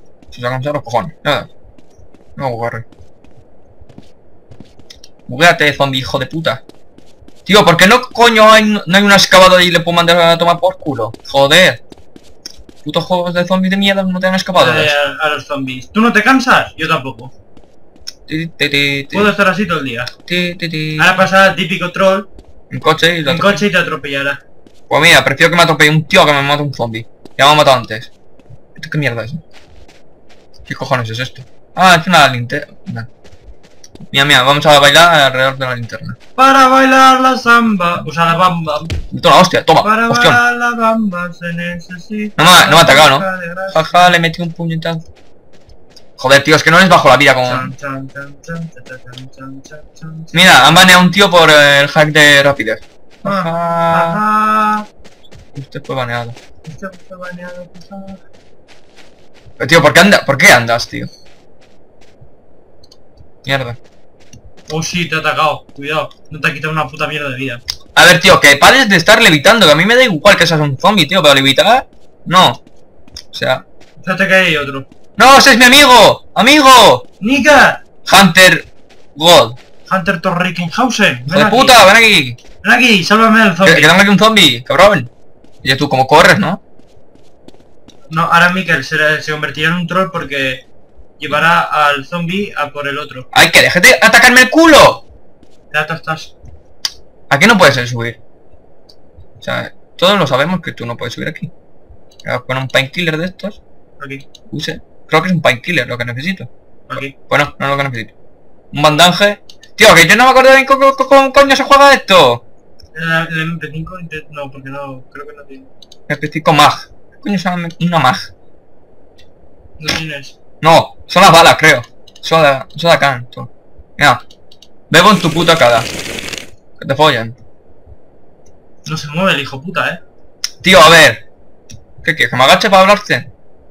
Se han cansado los cojones. Nada. No, bugarre. Buguéate, zombie, hijo de puta. Tío, ¿por qué no coño hay, no hay una excavadora y le puedo mandar a tomar por culo? Joder. Putos juegos de zombies de mierda no tienen Eh, excavadoras. a, a los zombies. ¿Tú no te cansas? Yo tampoco. Ti, ti, ti, ti, Puedo estar así todo el día. Ahora pasará el típico troll En coche y lo en coche y te atropellará. Pues mira, prefiero que me atropelle un tío que me mate un zombie. Ya me ha matado antes. ¿Esto qué mierda es? ¿Qué cojones es esto? Ah, es una linterna. Mira, mira, vamos a bailar alrededor de la linterna. Para bailar la samba, o sea, la bamba. Toma, hostia, toma. Para bailar la bamba se necesita. No me, no ha atacado, ¿no? Jaja, le metí un puñetazo. Joder, tío, es que no les bajo la vida como. Mira, han baneado un tío por eh, el hack de rapidez. Ah, ajá. Usted fue baneado. Usted fue baneado, Tío, ¿por qué, anda? ¿por qué andas, tío? Mierda. Oh sí, te ha atacado. Cuidado. No te ha quitado una puta mierda de vida. A ver, tío, que pares de estar levitando, que a mí me da igual que seas un zombie, tío, pero levitar... No. O sea... Fíjate que hay otro. ¡No, ese es mi amigo! ¡Amigo! ¡Nika! Hunter God. Hunter Torrikenhausen. ¡Hijo de puta, ven aquí! Ven aquí, sálvame del zombie. que tengo aquí un zombie, cabrón. Y tú, como corres, ¿no? No, ahora Mikkel se, se convertirá en un troll porque llevará al zombie a por el otro. ¡Ay, que déjate atacarme el culo! Ya estás. Aquí no puedes subir. O sea, todos lo sabemos que tú no puedes subir aquí. Poner un painkiller de estos. Aquí, Use. Creo que es un painkiller lo que necesito. aquí. Bueno, no es lo que necesito. Un bandaje. Tío, que yo no me acuerdo bien cómo, cómo- cómo coño se juega esto. El, el MP5 inte- no, porque no, creo que no tiene. Específico mag. ¿Qué coño se llama una mag? No tienes. No, son las balas, creo. Soda, soda can, tú. Mira. Bebo en tu puta cara. Que te follan. No se mueve el hijo puta, eh. Tío, a ver. ¿Qué quieres? ¿Que me agache para hablarte?